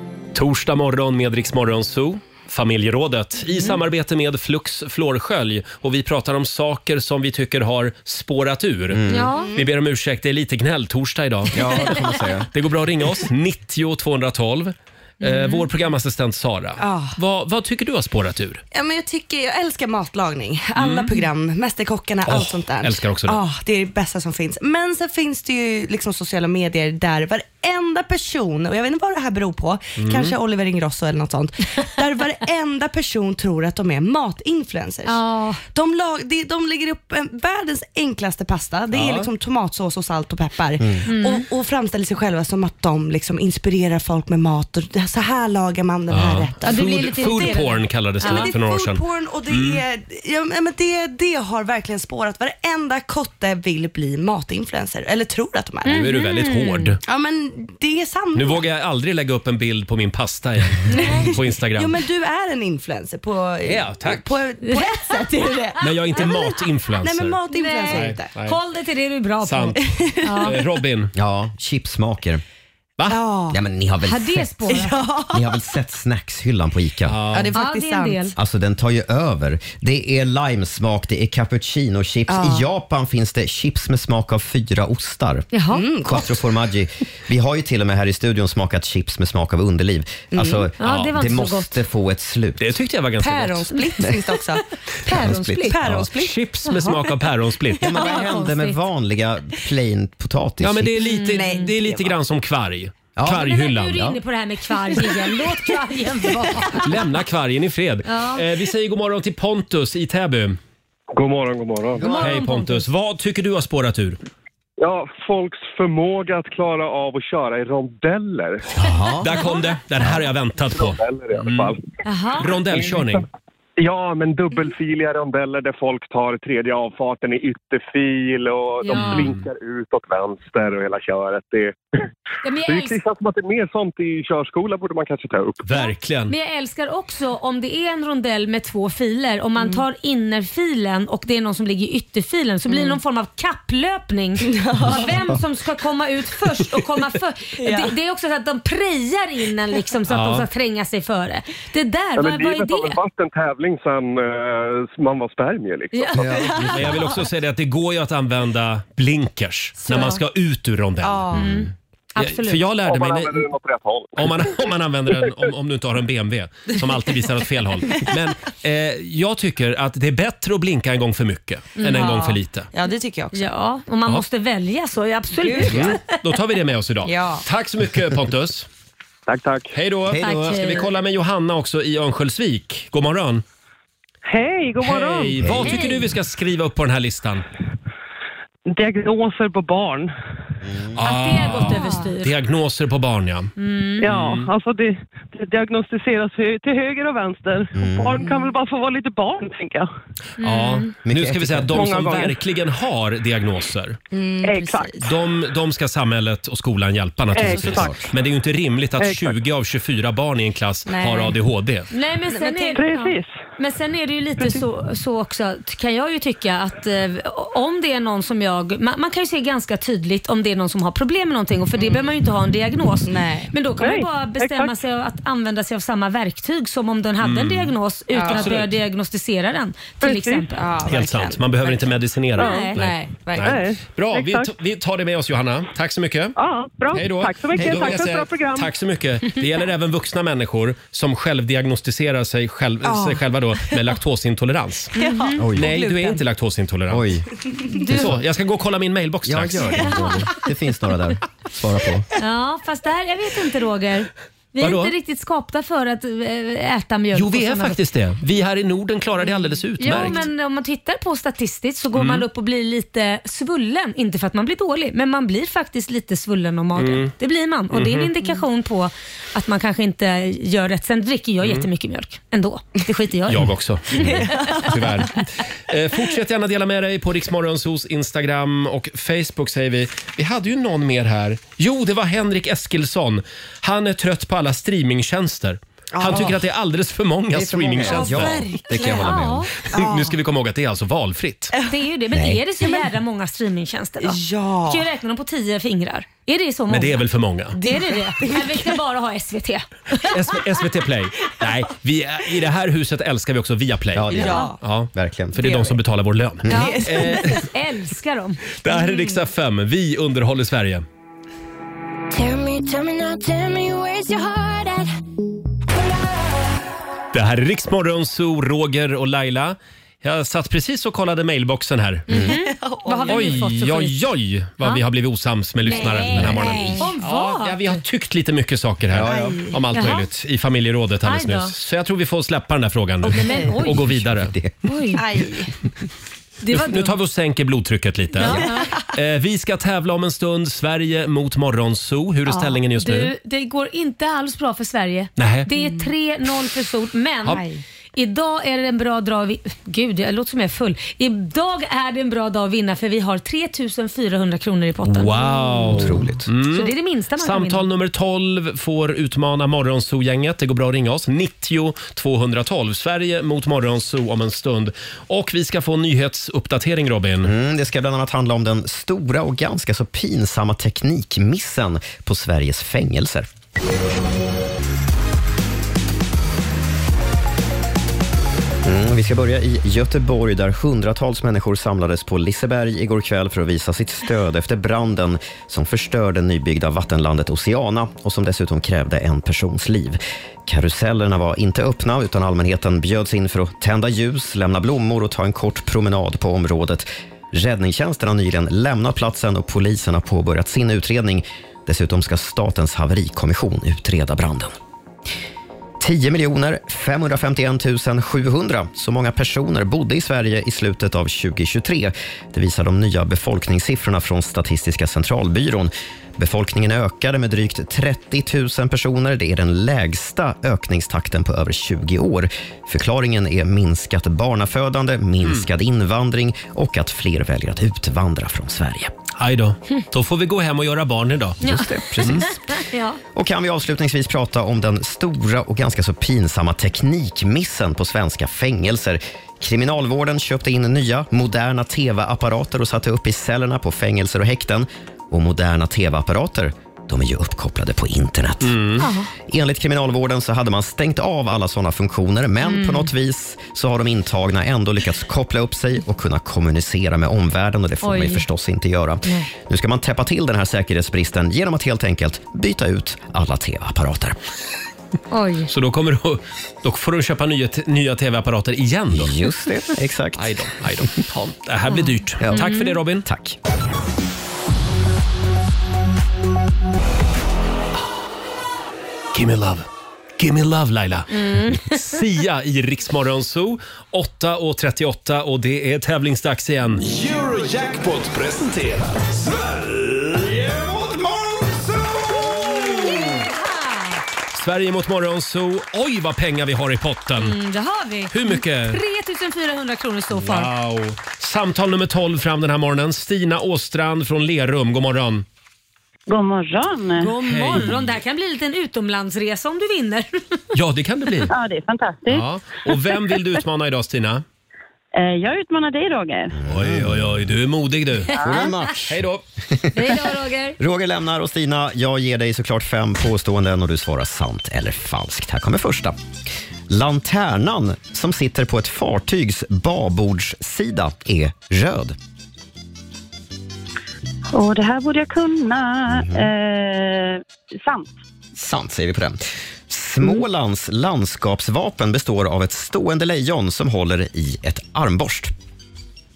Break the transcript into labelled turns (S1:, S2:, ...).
S1: Torsdag morgon med Rix Morgon Zoo. Familjerådet
S2: Mm.
S1: i samarbete med Flux Flårskölj. Och vi pratar om saker som vi tycker har spårat ur.
S2: Mm. Ja.
S1: Vi ber om ursäkt, det är lite gnälltorsdag idag.
S2: Ja, det får man säga.
S1: Det går bra att ringa oss, 90 212.
S2: Mm.
S1: Eh, vår programassistent Sara,
S2: Ah.
S3: Ja.
S1: vad, vad tycker du har spårat ur?
S3: Ja, men jag, tycker, jag älskar matlagning. Alla program, Mästerkockarna,
S1: Mm. Åh,
S3: allt sånt där.
S1: älskar också det.
S3: Ja, det är det bästa som finns. Men sen finns det ju liksom sociala medier där varenda person, och jag vet inte vad det här beror på,
S2: Mm.
S3: kanske Oliver Ingrosso eller något sånt, där varenda person tror att de är matinfluencers. De, lag, de, de lägger upp eh, världens enklaste pasta. Det
S2: Ja.
S3: är liksom tomatsås och salt och peppar.
S2: Mm. Mm.
S3: Och, och framställer sig själva som att de liksom inspirerar folk med mat. Och det- så här lagar man den här
S1: Ja.
S3: rätten.
S1: Food- food porn kallades det
S3: Ja, men
S1: för några år
S3: food
S1: sedan.
S3: porn och det,
S1: Mm.
S3: är, ja, men det, det har verkligen spårat. Varenda kotte vill bli matinfluencer, eller tror att de är det.
S1: Nu är du väldigt hård.
S3: Ja, men det är sant.
S1: Nu vågar jag aldrig lägga upp en bild på min pasta igen på Instagram.
S3: Jo, men du är en influencer på,
S1: Ja, tack.
S3: på, på ett sätt. Är du det.
S1: Men jag är inte matinfluencer.
S3: Nej, men matinfluencer
S1: Nej,
S3: är inte.
S1: nej.
S4: Håll dig till det du är bra
S1: Sant.
S4: på. Ja.
S1: Eh, Robin?
S5: Ja, chipsmaker.
S1: Va?
S3: Ja.
S5: Nej, men ni har väl
S4: Har det
S5: sett,
S4: spårat?
S5: ni har väl sett snackshyllan på ICA?
S3: Ja, det är faktiskt
S4: Ja, det är en del.
S3: sant.
S5: Alltså den tar ju över. Det är limesmak, det är cappuccinochips.
S3: Ja.
S5: I Japan finns det chips med smak av fyra ostar.
S4: Jaha. Mm,
S5: Quattro formaggi. Vi har ju till och med här i studion smakat chips med smak av underliv.
S4: Mm.
S5: Alltså,
S4: Ja, det var inte så
S5: måste få ett slut.
S1: Det tyckte jag var
S3: Päronsplitt finns det också.
S5: Päronsplitt.
S3: Päronsplitt.
S1: Chips med smak av päronsplitt.
S5: Ja, men vad hände med vanliga plain potatis?
S1: Ja, men det är lite,
S4: Mm, Nej,
S1: det är lite
S4: det var-
S1: grann som kvarg.
S4: Nu är
S1: Kvarghyllan.
S4: du inne på det här med kvarg igen. Låt kvargen vara.
S1: Lämna kvargen i fred.
S4: Ja.
S1: Eh, vi säger god morgon till Pontus i Täby.
S6: God morgon, god morgon.
S1: God morgon Hej Pontus. Vad tycker du har spårat ur?
S6: Ja, folks förmåga att klara av att köra i rondeller.
S1: Där kom det. Den här har jag väntat på.
S4: Jaha.
S1: Rondellkörning.
S6: Ja, men dubbelfiliga rondeller där folk tar tredje avfarten i ytterfil och
S4: Ja.
S6: de blinkar ut åt vänster och hela köret. Det,
S4: Ja, men
S6: det
S4: jag
S6: är
S4: älskar
S6: känns som att det är mer sånt i körskola borde man kanske ta upp.
S1: Verkligen.
S4: Men jag älskar också om det är en rondell med två filer. Om
S1: Mm.
S4: man tar innerfilen och det är någon som ligger i ytterfilen så blir
S1: Mm.
S4: det någon form av kapplöpning. av Vem som ska komma ut först och komma för.
S2: Ja.
S4: det, det är också så att de prejar in en liksom, så att
S6: Ja.
S4: de ska tränga sig före. Det där,
S6: Ja,
S4: vad,
S6: men
S4: vad är
S6: livet har väl
S4: det?
S6: varit en tävling sedan eh, man var spermie liksom.
S4: Ja.
S1: Men jag vill
S4: Mm.
S1: också säga det att det går ju att använda blinkers när man ska ut ur rondell.
S3: Ja.
S1: Jag, Mm. för jag lärde
S6: Om
S1: mig...
S6: man använder den åt rätt håll.
S1: Om man, om man använder den, om, om du inte har en BMW som alltid visar åt fel håll. Men eh, jag tycker att det är bättre att blinka en gång för mycket än en
S4: Mm. Ja.
S1: gång för lite.
S3: Ja, det tycker jag också.
S4: Ja, och man
S1: Ja.
S4: måste välja så, ja, absolut.
S1: Mm. Då tar vi det med oss idag.
S4: Ja.
S1: Tack så mycket Pontus.
S6: Tack, tack.
S1: Hej då.
S4: Hej då.
S1: Ska vi kolla med Johanna också i Örnsköldsvik. God morgon.
S7: Hej, god morgon.
S1: Hej. Vad
S7: Hej.
S1: tycker du vi ska skriva upp på den här listan?
S7: Diagnoser på barn.
S1: Ah, Diagnoser på barn,
S4: Mm.
S1: ja.
S7: Ja, alltså det, det diagnostiseras hö- till höger och vänster. Barn kan väl bara få vara lite barn, tänker jag.
S1: ja. Nu ska vi säga att de
S7: Många
S1: som
S7: gånger.
S1: verkligen har diagnoser,
S7: Exakt.
S1: de, de ska samhället och skolan hjälpa naturligtvis.
S7: Exakt.
S1: Men det är ju inte rimligt att
S7: Exakt.
S1: 20 av 24 barn i en klass
S4: Nej.
S1: har ADHD.
S4: Nej, men sen, är,
S7: Precis.
S4: Ja. men sen är det ju lite så, så också, t- kan jag ju tycka att eh, om det är någon som jag... Man, man kan ju se ganska tydligt om det är någon som har problem med någonting och för
S1: Mm.
S4: det behöver man ju inte ha en diagnos.
S3: Nej.
S4: Men då kan man
S7: Nej,
S4: ju bara bestämma
S7: exakt.
S4: sig av att använda sig av samma verktyg som om den hade
S1: Mm.
S4: en diagnos utan
S1: Ja.
S4: att börja
S1: Absolut.
S4: diagnostisera den till
S7: Precis.
S4: exempel.
S1: Helt sant. Man behöver inte medicinera.
S4: Nej, nej, verkligen. Nej.
S1: Bra, vi,
S7: Exakt.
S1: t- vi tar det med oss Johanna. Tack så mycket.
S7: Ja, bra.
S1: Hej då.
S7: Tack så mycket.
S1: Hej då,
S7: Tack
S1: jag
S7: för ett
S1: säger-
S7: bra program.
S1: Tack så mycket. Det gäller även vuxna människor som självdiagnostiserar sig, själv,
S7: Ja.
S1: sig själva då med laktosintolerans.
S7: Ja. Oj.
S1: Nej, du är
S7: Gluten.
S1: inte laktosintolerant.
S4: Du-
S1: Så, jag ska gå och kolla min mailbox
S5: Ja,
S1: strax.
S5: gör det. Det finns några där. Svara på.
S4: Ja, fast det här, jag vet inte Roger. Vi är
S1: Vadå?
S4: inte riktigt skapta för att eh, äta mjölk.
S1: Jo, vi
S4: och
S1: är
S4: sådana-
S1: faktiskt det. Vi här i Norden klarar det alldeles
S4: Ja,
S1: utmärkt.
S4: men om man tittar på statistiskt så går
S1: Mm.
S4: man upp och blir lite svullen. Inte för att man blir dålig, men man blir faktiskt lite svullen om magen.
S1: Mm.
S4: Det blir man och det är en
S1: Mhm.
S4: indikation på att man kanske inte gör rätt. Sen dricker jag
S1: Mm.
S4: jättemycket mjölk ändå. Det skiter jag i.
S1: Jag också. Mm. Tyvärr. Eh, fortsätt gärna dela med dig på Riksmorgonsos Instagram och Facebook säger vi. Vi hade ju någon mer här. Jo, det var Henrik Eskilsson. Han är trött på alla streamingtjänster. Han
S2: Ja.
S1: tycker att det är alldeles för många
S2: Det är för många.
S1: streamingtjänster.
S2: Ja,
S1: det kan jag hålla med om.
S4: Ja.
S1: Nu ska vi komma ihåg att det är alltså valfritt.
S4: Det är ju det. Men
S1: Nej.
S4: är det så jävla många streamingtjänster då?
S1: Ja.
S4: Kan jag räkna dem på tio fingrar? Är det så många?
S1: Men det är väl för många?
S4: Det är det. det. Men vi ska bara ha SVT.
S1: SV- SVT Play. Nej, vi, är- i det här huset älskar vi också Viaplay.
S4: det gör vi. Ja.
S1: verkligen. För det är de som betalar vår lön.
S4: Ja.
S1: Eh,
S4: Älskar dem.
S1: det här är Riksdag 5. Vi underhåller Sverige.
S2: Tell me, tell me now, tell me where's your heart at?
S1: Det här är Riksmorgon, Zoo, Roger och Laila. Jag satt precis och kollade mailboxen här.
S4: Vad Mhm. Mm. har vi nu
S1: Oj,
S4: fått för
S1: oj,
S4: skit?
S1: oj, vad
S4: Ja.
S1: vi har blivit osams med lyssnare
S4: Nej.
S1: den här morgonen.
S4: Nej. Om
S1: Ja,
S4: vad?
S1: ja, vi har tyckt lite mycket saker här
S4: Ja,
S1: om allt
S4: Jaha.
S1: möjligt i familjerådet alldeles
S4: Aj då.
S1: nyss. Så jag tror vi får släppa den där frågan nu
S4: Okej, men oj.
S1: och gå vidare.
S4: Oj. Det
S1: Nu,
S4: var
S1: nu
S4: dumt.
S1: tar vi och sänker blodtrycket lite. Eh, vi ska tävla om en stund. Sverige mot Morgonzoo. Hur är
S4: Ja,
S1: ställningen just nu?
S4: du, Det går inte alls bra för Sverige.
S1: Nähä.
S4: Det är 3-0 för sol, men
S1: Ja.
S4: idag är det en bra dag. Vi, gud, jag låter som jag är full. Idag är det en bra dag att vinna för vi har 3400 kronor i potten.
S1: Wow! Otroligt. Mm.
S4: Så det är det minsta man kan
S1: Samtal
S4: vinna.
S1: nummer 12 får utmana Morgonzoo-gänget. Det går bra att ringa oss. 90 212. Sverige mot Morgonzoo om en stund. Och vi ska få en nyhetsuppdatering, Robin.
S5: Mm, det ska bland annat handla om den stora och ganska så pinsamma teknikmissen på Sveriges fängelser. Mm, vi ska börja i Göteborg där hundratals människor samlades på Liseberg igår kväll för att visa sitt stöd efter branden som förstörde nybyggda vattenlandet Oceana och som dessutom krävde en persons liv. Karusellerna var inte öppna utan allmänheten bjöds in för att tända ljus, lämna blommor och ta en kort promenad på området. Räddningstjänsten har nyligen lämnat platsen och polisen har påbörjat sin utredning. Dessutom ska Statens haverikommission utreda branden. 10 miljoner 551 700. Så många personer bodde i Sverige i slutet av 2023. Det visar de nya befolkningssiffrorna från Statistiska centralbyrån. Befolkningen ökade med drygt 30 000 personer. Det är den lägsta ökningstakten på över 20 år. Förklaringen är minskat barnafödande, minskad
S1: Mm.
S5: invandring och att fler väljer att utvandra från Sverige. Mm.
S1: Aj då. Då får vi gå hem och göra barn idag.
S5: Just det, precis.
S4: ja.
S5: Och kan vi avslutningsvis prata om den stora och ganska så pinsamma teknikmissen på svenska fängelser. Kriminalvården köpte in nya, moderna TV-apparater och satte upp i cellerna på fängelser och häkten. Och moderna TV-apparater, de är ju uppkopplade på internet.
S2: Ja.
S5: Enligt kriminalvården så hade man stängt av alla sådana funktioner, men
S2: Mm.
S5: på något vis så har de intagna ändå lyckats koppla upp sig och kunna kommunicera med omvärlden och det får
S2: Oj.
S5: man ju förstås inte göra.
S2: Nej.
S5: Nu ska man täppa till den här säkerhetsbristen genom att helt enkelt byta ut alla tv-apparater.
S4: Oj.
S1: Så då, kommer du, då får du köpa nya, nya tv-apparater igen då?
S5: Just det, exakt.
S1: Aj då, aj då. Ja, det här blir dyrt.
S5: Ja.
S1: Tack för det
S5: Mm.
S1: Robin.
S5: Tack.
S1: Gimme love. Gimme love Laila.
S2: Mm.
S1: Sia i Riksmorgon Zoo. 8.38 och det är tävlingsdags igen.
S8: Eurojackpot presenterar Sverige mot Monzo!
S1: Sverige mot Morgonzoo. Oj, vad pengar vi har i potten!
S4: Mm, det har vi.
S1: Hur mycket?
S4: 3400 kronor i så fall.
S1: Wow! Samtal nummer 12 fram den här morgonen. Stina Åstrand från Lerum. God morgon!
S9: God morgon.
S4: God
S1: Hej.
S4: morgon. Det här kan bli en liten utomlandsresa om du vinner.
S1: Ja, det kan det bli.
S9: Ja, det är fantastiskt.
S1: Ja. Och vem vill du utmana idag, Stina?
S9: Eh, Jag utmanar dig, Roger.
S1: Oj, oj, oj. Du är modig du.
S9: Får du en
S5: match?
S1: Hej då!
S4: Hej då, Roger.
S5: Roger lämnar och Stina, jag ger dig såklart fem påståenden och du svarar sant eller falskt. Här kommer första. Lanternan som sitter på ett fartygs babordssida är röd.
S9: Och det här borde jag kunna. Eh, sant.
S5: Sant säger vi på den. Smålands landskapsvapen består av ett stående lejon som håller i ett armborst.